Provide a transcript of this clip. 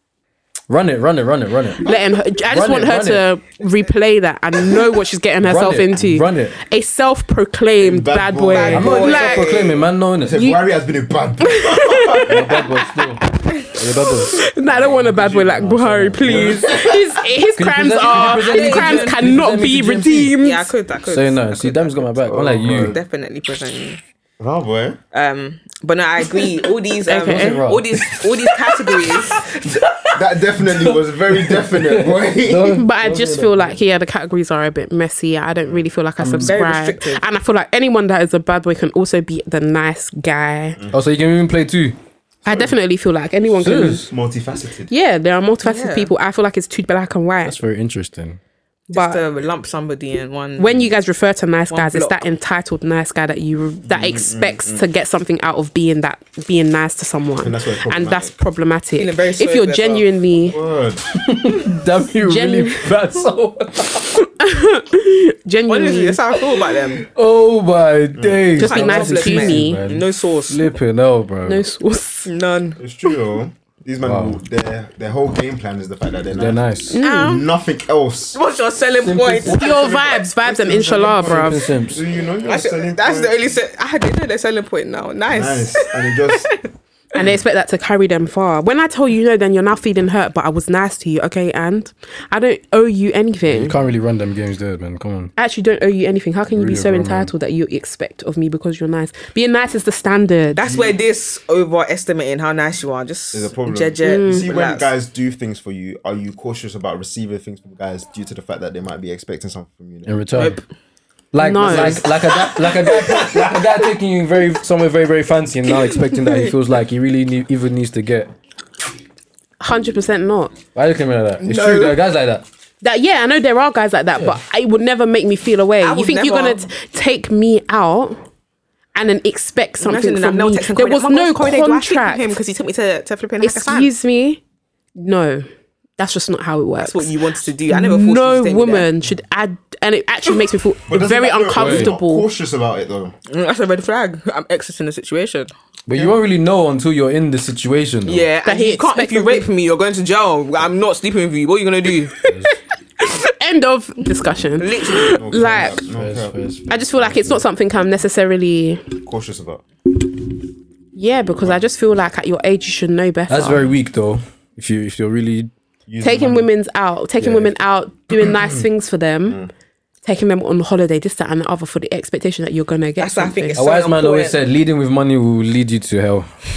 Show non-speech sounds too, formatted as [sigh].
Run it, run it, run it, run it. letting her. I just Run want it, her run to replay that and know what she's getting herself it, into. run it. A self-proclaimed Bad bad, boy. boy. Bad I'm [laughs] not even Like- self-proclaiming, man. No, innit? Said Buhari has been a bad boy. You're a bad boy still. You're a bad boy. Nah, I don't want a bad boy like Buhari, please. [laughs] His his Can you crimes present- can are you present his me to crimes Jen- can you cannot present me be to Jen P? redeemed. Yeah, I could. I could. So I no, could, see, I Dam's got my back. Unlike you. Definitely present you. Oh boy. Um, but no, I agree. All these, um, Okay. Wrong. all these, all these [laughs] categories. That definitely was very definite, boy. Don't- But I just feel like yeah, the categories are a bit messy. I don't really feel like I subscribe, restrictive. and I feel like anyone that is a bad boy can also be the nice guy. Oh, so you can even play too. I definitely feel like anyone can. Serious? Multifaceted. Yeah, there are multifaceted Yeah. people. I feel like it's too black and white. That's very interesting. but to lump somebody in one. when you guys refer to nice guys, it's um, block. that entitled nice guy that you Mm-hmm, that expects to get something out of being that being nice to someone, And that's where it's and that's problematic. Feeling very sorry if you're for yourself. genuinely Word. Damn, you Gen- really [laughs] bad. So, Honestly, genuinely that's how I feel about them. oh my days. Just be I'm nice not to crazy, me. man. No sauce. Flipping out, bro. no sauce. None. It's true. yo. These men, will- their their whole game plan is the fact that they're, They're nice. nice. Mm. Nothing else. What's your selling point? Your vibes, vibes, and inshallah, Simple bruv. simps. Do you know your That's, selling that's the point? only. Se- I didn't know their selling point now. Nice. Nice. And [laughs] it just And they expect that to carry them far. When I tell you no, then you're now feeling hurt. But I was nice to you, okay? And I don't owe you You anything. can't really run them games there, man. Come on. I actually don't owe you anything. How can you be Really, so bro, man. entitled that you expect of me because you're nice? Being nice is the standard. [laughs] That's where this overestimating how nice you are just is a problem. Jeje, Mm. You see, when relax. guys do things for you, are you cautious about receiving things from guys due to the fact that they might be expecting something from you? In return. Like, No. like, like a guy, like a guy, like a guy taking you very somewhere very very fancy and now expecting that [laughs] he feels like he really need, even needs to get. Hundred percent not. Why are you looking at me like that? It's true, there are guys like that. That yeah, I know there are guys like that, but it would never make me feel away. I You would think you're never. gonna t- take me out and then expect something Imagine from that, no me? text and There Corey, was "Oh my no gosh, Corey, do I sleep with him contract. because he took me to to flipping Hakkasan?" Excuse me. No, that's just not how it works. That's what you wanted to do. I never forced you no to stay with them. woman should add, and it actually makes me feel very uncomfortable. Cautious about it though. Mm, That's a red flag. I'm exiting the situation. But you won't really know until you're in the situation. Though. Yeah, That and he you can't. If expects you of rape me, you're going to jail. I'm not sleeping with you. What are you gonna [laughs] do? End of discussion. Literally. Like, No, First, first, I just feel like it's not something I'm necessarily. cautious about. Yeah, because I just feel like at your age you should know better. That's very weak though. If you if you're really Using taking money. women's out, taking Yeah. Mm. women out, doing [clears throat] nice things for them, taking them on holiday, this, that, and the other for the expectation that you're gonna get. That's what I think something. a So wise man always important. said, leading with money will lead you to hell.